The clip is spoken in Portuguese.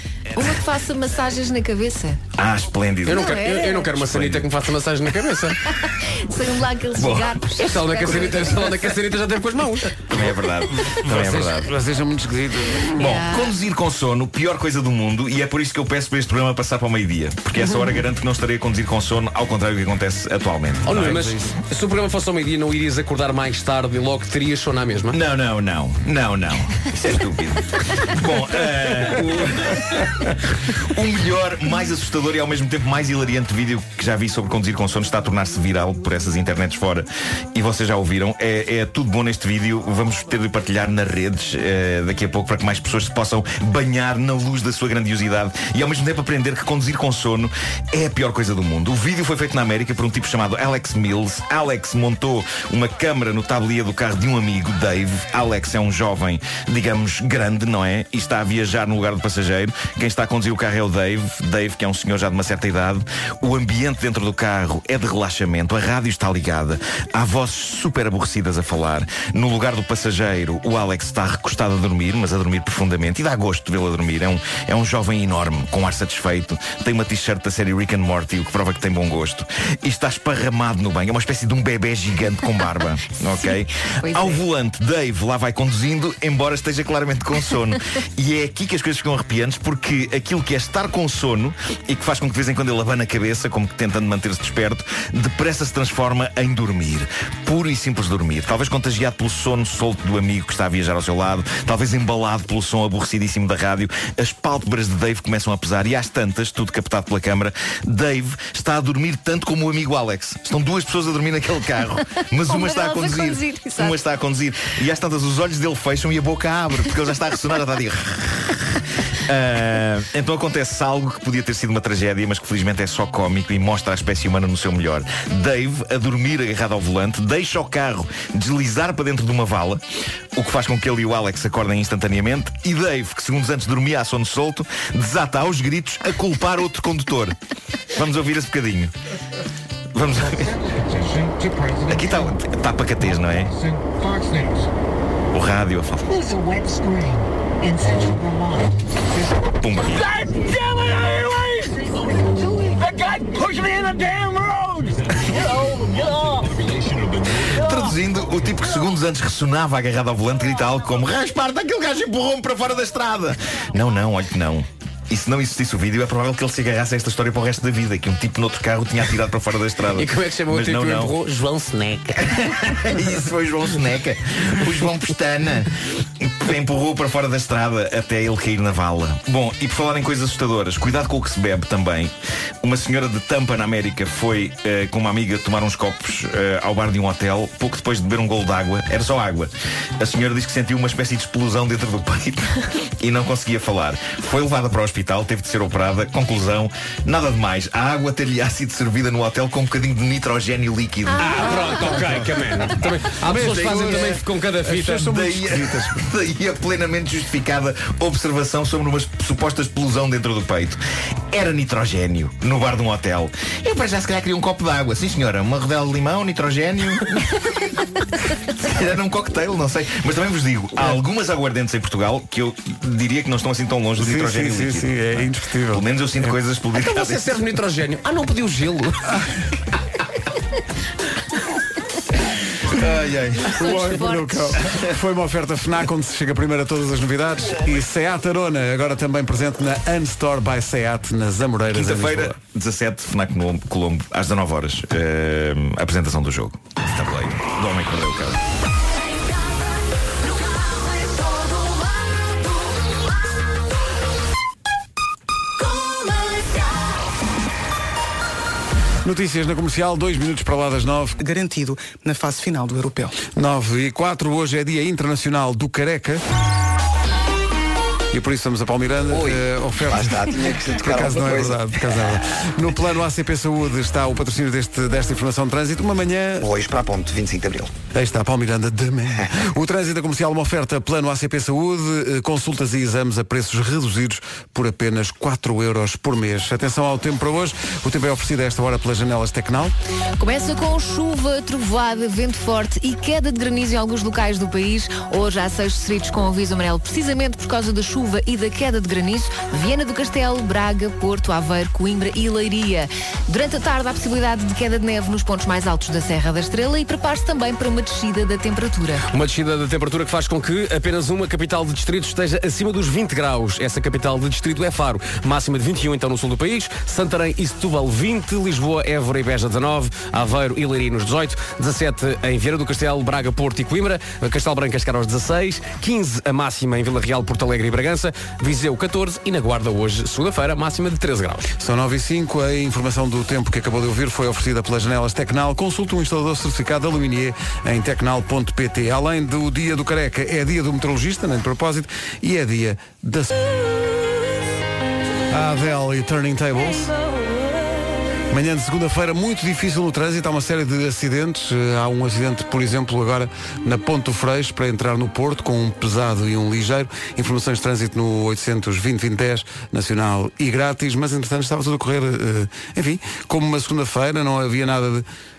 é uma que faça massagens na cabeça. Ah, esplêndido. Eu não, Não quero, é? eu, eu não quero uma sanita que me faça massagem na cabeça. É Saiam lá um aqueles Bom, gatos. Esta é onda que a sanita, esta onda que a sanita já teve com as mãos. Também é verdade. Também é verdade. Vocês, vocês são muito esquisitos. Bom, Yeah. conduzir com sono, pior coisa do mundo, e é por isso que eu peço para este programa passar para o meio-dia. Porque essa hora garanto que não estarei a conduzir com sono, ao contrário do que acontece atualmente. Oh, Não é? Nuno, mas se o programa fosse ao meio-dia, não irias acordar mais tarde e logo terias sono à mesma? Não, não, não. Não, não. Isso é estúpido. Bom, eh, o... o melhor, mais assustador e ao mesmo tempo mais hilariante vídeo que já vi sobre conduzir com sono está a tornar-se viral por essas internets fora. E vocês já ouviram. É, é tudo bom neste vídeo. Vamos ter de partilhar nas redes eh, daqui a pouco para que mais pessoas se possam banhar na luz da sua grandiosidade e ao mesmo tempo aprender que conduzir com sono é a pior coisa do mundo. O vídeo foi feito na América por um tipo chamado Alex Mills. Alex montou uma câmara no tablier do carro de um amigo, Dave. Alex é um jovem, digamos, grande, não é? E está a viajar no lugar do passageiro. Quem está a conduzir o carro é o Dave. Dave, que é um senhor já de uma certa idade. O ambiente dentro do carro é de relaxamento. A rádio está ligada. Há vozes super aborrecidas a falar. No lugar do passageiro, o Alex está recostado a dormir, mas a dormir profundamente. E dá gosto de vê-lo a dormir. É um, é um jovem enorme, com ar satisfeito. Tem uma t-shirt da série Rick and Morty, o que prova que tem bom gosto. E está esparramado no banho. É uma espécie de um bebê gigante com barba. ok? pois Ao é. volante, Dave lá vai conduzindo, embora esteja claramente com sono. e é aqui que as coisas ficam arrepiantes, porque aquilo que é estar com sono e que faz com que de vez em quando ele abana a cabeça, como que tentando manter-se desperto, depressa se transforma em dormir. Puro e simples dormir. Talvez contagiado pelo sono solto do amigo que está a viajar ao seu lado, talvez embalado pelo som aborrecidíssimo da rádio, as pálpebras de Dave começam a pesar e às tantas, tudo captado pela câmara, Dave está a dormir tanto como o amigo Alex. Estão duas pessoas a dormir naquele carro, mas uma Uma está a delas a conduzir. conduzir, exato. Uma está a conduzir. E às tantas os olhos dele fecham e a boca abre, porque ele já está a ressonar, já está a dizer. Ah, então acontece algo que podia ter sido uma tragédia, mas que felizmente é só cómico e mostra a espécie humana no seu melhor. Dave, a dormir agarrado ao volante, deixa o carro deslizar para dentro de uma vala, o que faz com que ele e o Alex acordem instantaneamente. E Dave, que segundos antes dormia a sono solto, desata aos gritos a culpar outro condutor. Vamos ouvir esse bocadinho. Vamos ouvir. Aqui está tá pacatez, não é? Fox News. O rádio a falar. There's a wet spring in central Vermont. Pumba. God damn it, I That guy pushed me in the damn road! Get over, get off! Traduzindo, o tipo que segundos antes ressonava agarrado ao volante grita algo como Raspar-te, aquele gajo empurrou-me para fora da estrada Não, não, olha que não e se não existisse o vídeo, é provável que ele se agarrasse a esta história para o resto da vida, que um tipo noutro carro tinha atirado para fora da estrada. E como é que chamou o Mas tipo não, que não. empurrou? João Seneca. Isso foi o João Seneca. O João Pestana empurrou para fora da estrada até ele cair na vala. Bom, e por falar em coisas assustadoras, cuidado com o que se bebe também. Uma senhora de Tampa, na América, foi eh, com uma amiga tomar uns copos eh, ao bar de um hotel, pouco depois de beber um golo de água. Era só água. A senhora diz que sentiu uma espécie de explosão dentro do peito e não conseguia falar. Foi levada para o hospital, teve de ser operada. Conclusão, nada demais. A água ter-lhe sido servida no hotel com um bocadinho de nitrogênio líquido. Ah, pronto, ok, que merda. Também- Há pessoas é que fazem também com cada fita. Daí, daí a plenamente justificada observação sobre uma suposta explosão dentro do peito. Era nitrogênio no bar de um hotel. Eu para já se calhar queria um copo de água. Sim senhora, uma rodela de limão, nitrogênio. se calhar era um cocktail, não sei. Mas também vos digo, É. há algumas aguardentes em Portugal que eu diria que não estão assim tão longe do Sim, nitrogênio sim, sim, líquido. sim, é indiscutível. Pelo menos eu sinto coisas explodidas. Então você serve nitrogênio. Ah, não pediu gelo. Ai, ai. O Homem que Mordeu o Cão. Foi uma oferta FNAC onde se chega primeiro a todas as novidades e Seat Arona, agora também presente na Unstore by Seat nas Amoreiras em Quinta-feira, Lisboa. 17, FNAC Colombo- Colombo, às 19 horas. Eh, a apresentação do jogo. de Tabuleiro. Do homem que mordeu o cão. Notícias na comercial, dois minutos para lá das nove. Garantido na fase final do europeu. 9 e 4, hoje é Dia Internacional do Careca. E por isso estamos a Palmiranda. eh, oferta. Lá está, tinha que se por tocar acaso não alguma é coisa. verdade. Por acaso não é verdade. No plano ACP Saúde está o patrocínio deste, desta informação de trânsito. Uma manhã. Hoje para a ponte, 25 de Abril. Aí está, Palmiranda de manhã. O trânsito comercial, uma oferta plano ACP Saúde, eh, consultas e exames a preços reduzidos por apenas 4 euros por mês. Atenção ao tempo para hoje. O tempo é oferecido a esta hora pelas janelas Tecnal. Começa com chuva, trovoada, vento forte e queda de granizo em alguns locais do país. Hoje há seis distritos com aviso amarelo, precisamente por causa da chuva e da queda de granizo. Viena do Castelo, Braga, Porto, Aveiro, Coimbra e Leiria. Durante a tarde há possibilidade de queda de neve nos pontos mais altos da Serra da Estrela e prepare-se também para uma descida da temperatura. Uma descida da temperatura que faz com que apenas uma capital de distrito esteja acima dos 20 graus. Essa capital de distrito é Faro. Máxima de 21 então no sul do país. Santarém e Setúbal 20. Lisboa, Évora e Beja 19. Aveiro e Leiria nos 18. 17 em Vieira do Castelo, Braga, Porto e Coimbra. Castelo Branco a chegar aos 16. 15 a máxima em Vila Real, Porto Alegre e Bragança. Viseu 14 e na Guarda hoje, segunda-feira, máxima de 13 graus. São 9 e 5, a informação do tempo que acabou de ouvir foi oferecida pelas janelas Tecnal. Consulte um instalador certificado Aluminier em tecnal.pt. Além do dia do careca, é dia do meteorologista, nem de propósito, e é dia da... A Adele e Turning Tables. Manhã de segunda-feira, muito difícil no trânsito, há uma série de acidentes. Eh, Há um acidente, por exemplo, agora na Ponte do Freixo, para entrar no Porto, com um pesado e um ligeiro. Informações de trânsito no 820-2010, nacional e grátis, mas entretanto estava tudo a correr, eh, enfim, como uma segunda-feira, não havia nada de...